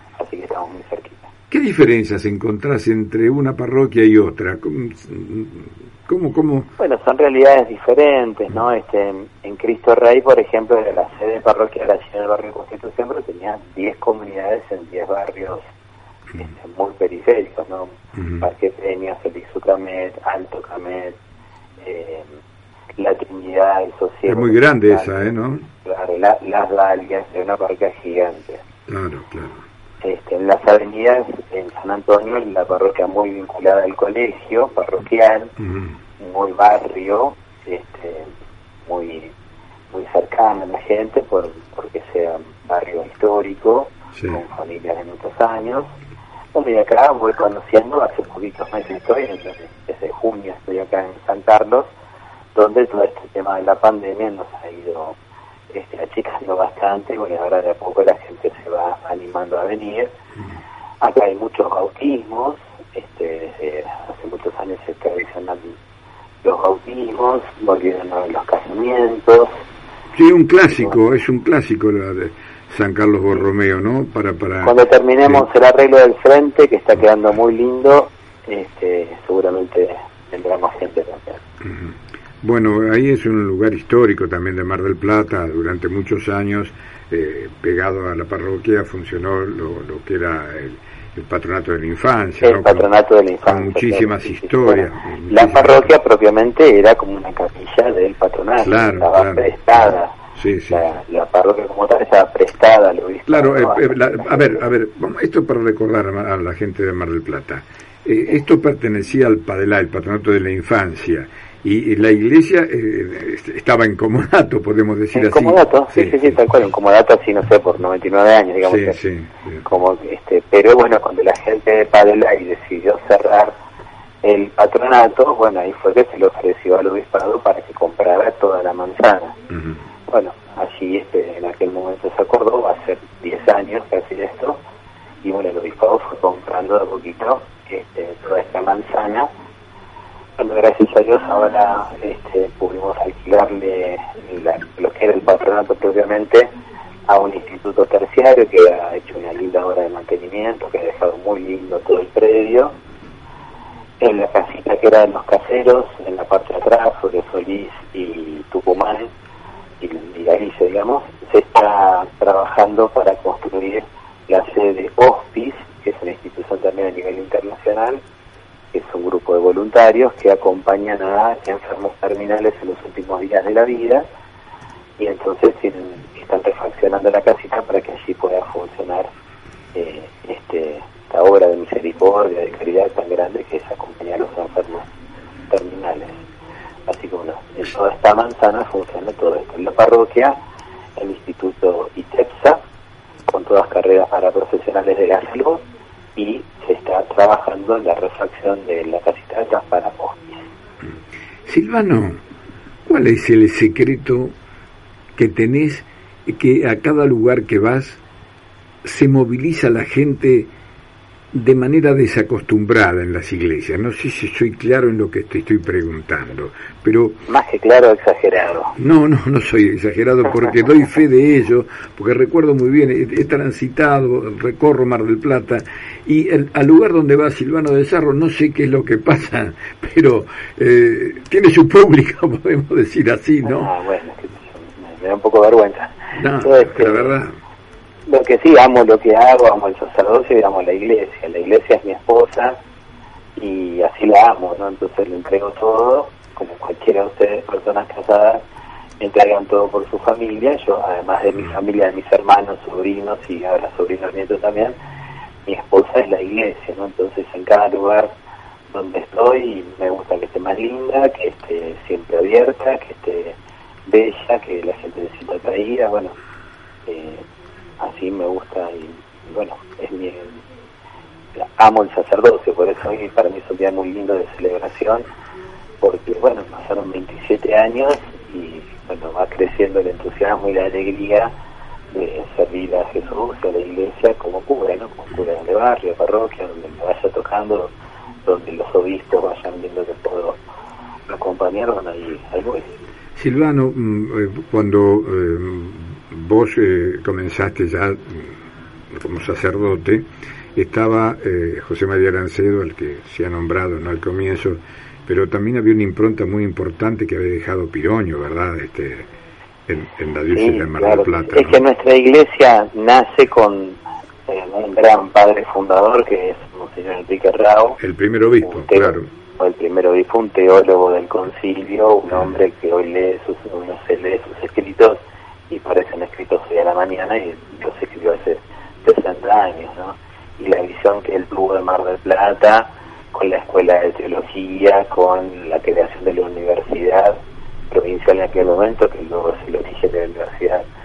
así que estamos muy cerquita. ¿Qué diferencias encontrás entre una parroquia y otra? ¿Cómo, cómo, Bueno, son realidades diferentes, ¿no? Este, en, Cristo Rey, por ejemplo, era la sede parroquial allí en el barrio de Constitución, pero tenía 10 comunidades en 10 barrios este, muy periféricos, ¿no? Parque Peña, Félix Ucamet, Alto Camet, eh, la Trinidad, el Social. Es muy grande esa, ¿eh? ¿no? Claro, las Dalias, es una parroquia gigante. Claro, claro. Este, en las avenidas, en San Antonio, la parroquia muy vinculada al colegio parroquial, muy barrio, este, muy muy cercana a la gente, por, porque sea barrio histórico, con familias de muchos años. Bueno, y acá voy conociendo, hace poquitos meses estoy, desde junio estoy acá en San Carlos, donde todo este tema de la pandemia nos ha ido este, achicando bastante, bueno, ahora de a poco la gente se va animando a venir. Acá hay muchos bautismos, este, desde hace muchos años se tradicionan los bautismos, volvieron a los casamientos. Sí, un clásico, es un clásico la de San Carlos Borromeo, ¿no? Para, para... Cuando terminemos el arreglo del frente, que está quedando muy lindo, este, seguramente vendrá más gente también. Bueno, ahí es un lugar histórico también de Mar del Plata, durante muchos años, eh, pegado a la parroquia, funcionó lo, lo que era el, el patronato de la infancia. El patronato de la infancia. Con muchísimas historias. La parroquia propiamente era como una capilla del patronato, claro, estaba claro. prestada. Sí, sí. La, la, parroquia como tal estaba prestada al obispo. Claro, eh, eh, la, a ver, a ver, esto para recordar a la gente de Mar del Plata. Eh, esto pertenecía al PADELA, el patronato de la infancia y la iglesia eh, estaba en comodato, podemos decir en así. Comodato, sí, sí, sí, sí, tal cual, en comodato así, no sé, por 99 años, digamos. Sí, que, sí. Como, este, pero bueno, cuando la gente de Padelay decidió cerrar el patronato, bueno, ahí fue que se le ofreció al obispado para que comprara toda la manzana. Uh -huh. Bueno, allí este, en aquel momento se acordó, va a ser 10 años casi de esto, y bueno, el obispado fue comprando de poquito este, toda esta manzana bueno, gracias a Dios ahora este, pudimos alquilarle la, lo que era el patronato propiamente a un instituto terciario que ha hecho una linda obra de mantenimiento, que ha dejado muy lindo todo el predio. En la casita que era de los caseros, en la parte de atrás, sobre Solís y Tucumán, y, y Galicia, digamos, se está trabajando para construir la sede de Hospice, que es una institución también a nivel internacional, es un grupo de voluntarios que acompañan a enfermos terminales en los últimos días de la vida y entonces están refaccionando la casita para que allí pueda funcionar eh, esta obra de misericordia, de caridad tan grande que es acompañar a los enfermos terminales. Así que bueno, en toda esta manzana funciona todo esto. En la parroquia, el Instituto ITEPSA, con todas carreras para profesionales de la salud, y se está trabajando en la refacción de la casita de para hospice. Silvano, ¿cuál es el secreto que tenés que a cada lugar que vas se moviliza la gente de manera desacostumbrada en las iglesias. No sé si soy claro en lo que te estoy preguntando, pero... Más que claro, exagerado. No, no, no soy exagerado porque doy fe de ello, porque recuerdo muy bien, he, he transitado, recorro Mar del Plata y el, al lugar donde va Silvano de Sarro no sé qué es lo que pasa, pero eh, tiene su público, podemos decir así, ¿no? Ah, bueno, me da un poco de vergüenza. No, Entonces, la verdad lo que sí, amo lo que hago, amo el sacerdocio y amo la iglesia. La iglesia es mi esposa y así la amo, ¿no? Entonces le entrego todo, como cualquiera de ustedes, personas casadas, entregan todo por su familia. Yo, además de mi familia, de mis hermanos, sobrinos y ahora sobrinos nietos también, mi esposa es la iglesia, ¿no? Entonces en cada lugar donde estoy me gusta que esté más linda, que esté siempre abierta, que esté bella, que la gente se sienta atraída, bueno. Eh, así me gusta y, bueno, es mi, amo el sacerdocio, por eso hoy para mí es un día muy lindo de celebración, porque bueno, pasaron 27 años y bueno, va creciendo el entusiasmo y la alegría de servir a Jesús y a la iglesia como cura, ¿no? Como cura de barrio, parroquia, donde me vaya tocando, donde los obispos vayan viendo que puedo acompañar, ahí, voy. Silvano, cuando eh, vos eh, comenzaste ya mm, como sacerdote, estaba eh, José María Arancedo, al que se ha nombrado ¿no? al comienzo, pero también había una impronta muy importante que había dejado Piroño, ¿verdad? Este, en, en la diócesis sí, de Mar claro. del Plata. Es ¿no? que nuestra iglesia nace con eh, un gran padre fundador que es Monseñor Enrique Rao. El primer obispo, un claro. el primer obispo, un teólogo del concilio, un hombre que hoy lee sus, uno se lee sus escritos y parecen escritos hoy a la mañana y los escribió hace 60 años, ¿no? Y la visión que él tuvo de Mar del Plata, con la escuela de teología, con la creación de la universidad provincial en aquel momento, que luego es el origen de la Universidad